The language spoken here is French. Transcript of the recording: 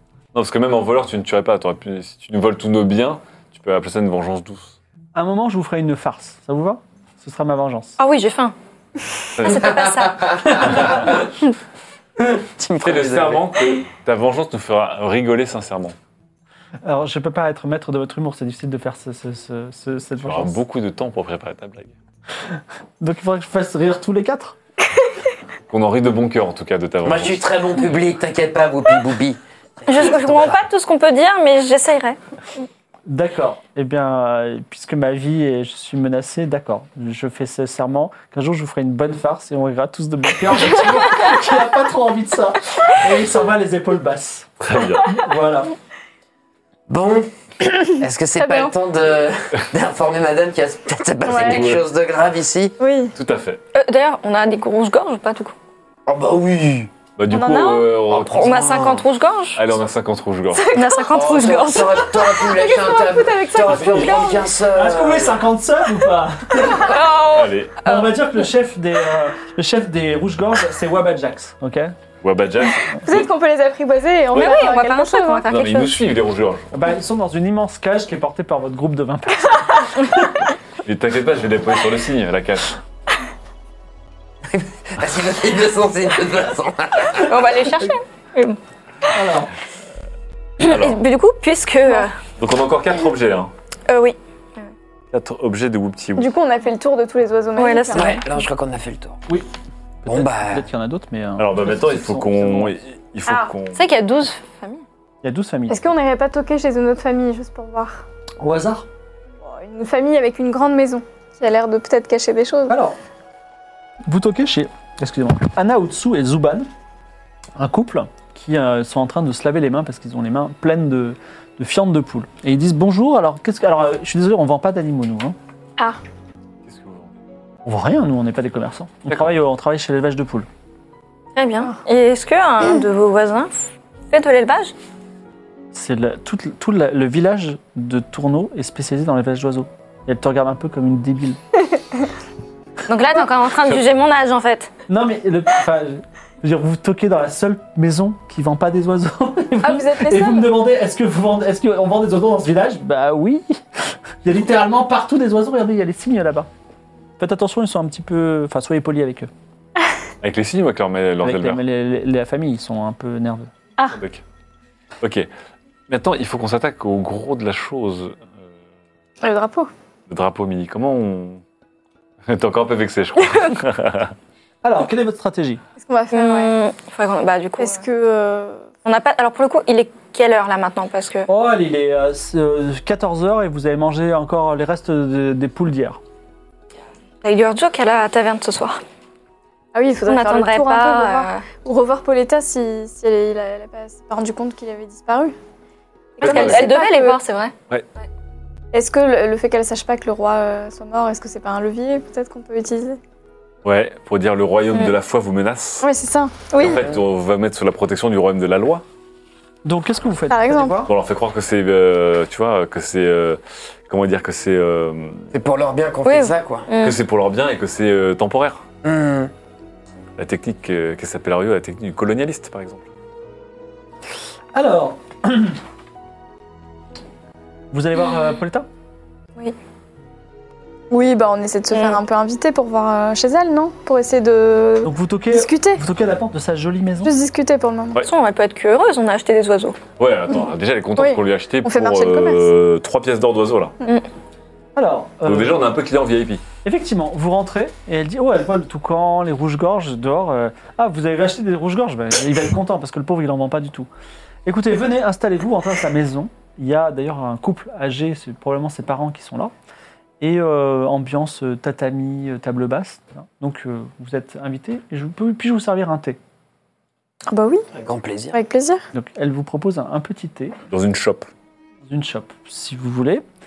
parce que même en voleur, tu ne tuerais pas. T'aurais pu- si tu nous voles tous nos biens, tu peux appeler ça une vengeance douce. À un moment, je vous ferai une farce. Ça vous va Ce sera ma vengeance. Ah oui, j'ai faim. Ah, c'était pas ça. Fais le serment que ta vengeance nous fera rigoler sincèrement. Alors, je peux pas être maître de votre humour, c'est difficile de faire ce- ce- ce- ce- cette Tu auras vengeance. beaucoup de temps pour préparer ta blague. Donc, il faudrait que je fasse rire tous les quatre Qu'on en rit de bon cœur, en tout cas, de ta vengeance. Moi je suis très bon public, t'inquiète pas, Whoopi Booby. Je je comprends pas tout ce qu'on peut dire, mais j'essayerai. D'accord. Eh bien, euh, puisque ma vie et je suis menacée, d'accord. Je fais ce serment qu'un jour je vous ferai une bonne farce et on rira tous de bon cœur. Mais tu vois, Tu n'as pas trop envie de ça. Et il s'en va les épaules basses. Très bien. Voilà. Bon, est-ce que c'est Très pas bien. le temps de- d'informer madame qu'il va se- peut-être se passer Ouais. quelque chose de grave ici Oui. Tout à fait. Euh, D'ailleurs, on a des rouges-gorges ou pas du coup Oh bah oui Bah, du On en coup, a un euh, on On prend- On a Ah. 50 rouges-gorges Allez, on a 50 rouges gorges. On a 50 Oh, t'aurais rouges-gorges. t'aurais- t'aurais pu lâcher un tab. T'aurais pu en prendre qu'un seul. Euh, Ah, Est-ce que vous voulez 50 seuls ou pas Oh. Allez, On va dire que le chef des, euh, le chef des rouges-gorges, c'est Wabajax. Ok Wabajack. Peut-être qu'on peut les apprivoiser et on Ouais. va Mais oui, on va faire un truc, on va faire Non, mais quelque ils nous chose. suivent, les rouges gorges. bah, Ils sont dans une immense cage qui est portée par votre groupe de 20 personnes. Et t'inquiète pas, je vais les poser sur le signe, la cache. Vas-y, vas-y, de toute façon, c'est de toute façon. On va les chercher. Alors, Et- alors. mais du coup, puisque. euh, Donc on a encore quatre objets. Hein. euh, oui. Quatre objets de Whoopty Whoop. Du coup, on a fait le tour de tous les oiseaux Ouais, là, magiques. c'est- hein. Ouais, là, je crois qu'on a fait le tour. Oui. Bon, Peut-être- bah. Peut-être qu'il y en a d'autres, mais. euh, Alors bah, maintenant il c'est- faut c'est- qu'on. c'est- Il faut Ah. qu'on. C'est vrai qu'il y a 12 familles. Il y a 12 familles. Est-ce qu'on n'irait pas toquer chez une autre famille, juste pour voir Au hasard Bon, Une famille avec une grande maison, qui a l'air de peut-être cacher des choses. Alors, vous toquez chez, excusez-moi, Anna Otsu et Zuban, un couple qui euh, sont en train de se laver les mains parce qu'ils ont les mains pleines de, de fientes de poule. Et ils disent bonjour. Alors, qu'est-ce que, alors, euh, je suis désolé, on vend pas d'animaux nous. Hein. Qu'est-ce que vous- On vend rien, nous, on n'est pas des commerçants. On D'accord. travaille, au- on travaille chez l'élevage de poules. Très bien. Et est-ce qu'un de vos voisins fait de l'élevage C'est le- tout, le- tout le- le village de Tourneau est spécialisé dans l'élevage d'oiseaux. Et elle te regarde un peu comme une débile. Donc là, t'es encore en train de juger mon âge en fait. Non mais, le, enfin, je veux dire, vous toquez dans la seule maison qui vend pas des oiseaux. Ah, vous êtes les Et vous seuls me demandez, est-ce que vous vendez, est-ce qu'on vend des oiseaux dans ce village Bah oui. Il y a littéralement partout des oiseaux. Regardez, il y a les cygnes là-bas. Faites attention, ils sont un petit peu. Enfin, soyez polis avec eux. Avec les signes ou avec leur, leur avec les- éleveur les- les- la famille, ils sont un peu nerveux. Ok. Ok. Maintenant, il faut qu'on s'attaque au gros de la chose. Euh, Le drapeau. Le drapeau mini. Comment on. T'es encore un peu vexé, je crois. Alors, quelle est votre stratégie Qu'est-ce qu'on va faire ouais. Hum, faudrait qu'on- Bah, du coup. Euh, Est-ce que. euh, On n'a pas. Alors pour le coup, il est quelle heure là maintenant Parce que. Oh, il est 14h et vous avez mangé encore les restes de- des poules d'hier. Tiger Joe, elle a à la taverne ce soir. Ah oui, il On faudrait faire le n'attendrait tour un peu pour voir- pas. euh, ou revoir Pauletta si, si elle, est- il a- elle a pas s'est pas rendu compte qu'il avait disparu. Parce Comme qu'elle on elle sait devait pas les que- voir, c'est vrai. Est-ce que le, le fait qu'elle sache pas que le roi euh, soit mort, est-ce que c'est pas un levier peut-être qu'on peut utiliser ouais, pour dire le royaume Ouais. de la foi vous menace. Oui, c'est ça. Oui. En fait, on va mettre sous la protection du royaume de la loi. Donc, qu'est-ce que vous faites Par Vous allez exemple. voir On leur fait croire que c'est. euh, tu vois, que c'est. euh, comment dire Que c'est. euh, C'est pour leur bien qu'on Oui. fait ça, quoi. que c'est pour leur bien et que c'est euh, temporaire. Hmm. La technique euh, qui s'appelle Ario, la technique du colonialiste, par exemple. Alors. vous allez voir euh, Pauletta Oui, bah on essaie de se Mm. faire un peu inviter pour voir euh, chez elle, non Pour essayer de Donc, vous toquez, discuter. vous toquez à la porte de sa jolie maison. Juste discuter pour le moment. De toute façon, elle peut être que heureuse, on a acheté des oiseaux. Ouais, attends, déjà, elle est contente Oui. qu'on lui ait acheté On pour fait marcher le euh, trois pièces d'or d'oiseau, là. Alors. euh, Donc, déjà, on a un peu client VIP. Effectivement, vous rentrez et elle dit Oh, elle voit le toucan, les rouges-gorges dehors. euh, ah, vous avez acheté des rouges-gorges Ben, Il va être content parce que le pauvre, il en vend pas du tout. Écoutez, venez, installez-vous, rentrez à sa maison. Il y a d'ailleurs un couple âgé, c'est probablement ses parents qui sont là. Et euh, ambiance euh, tatami, euh, table basse. hein. Donc euh, vous êtes invité et je peux, puis-je vous servir un thé Ah bah oui, Avec grand plaisir. avec plaisir. Donc elle vous propose un, un petit thé Dans une shop. dans une chope, si vous voulez.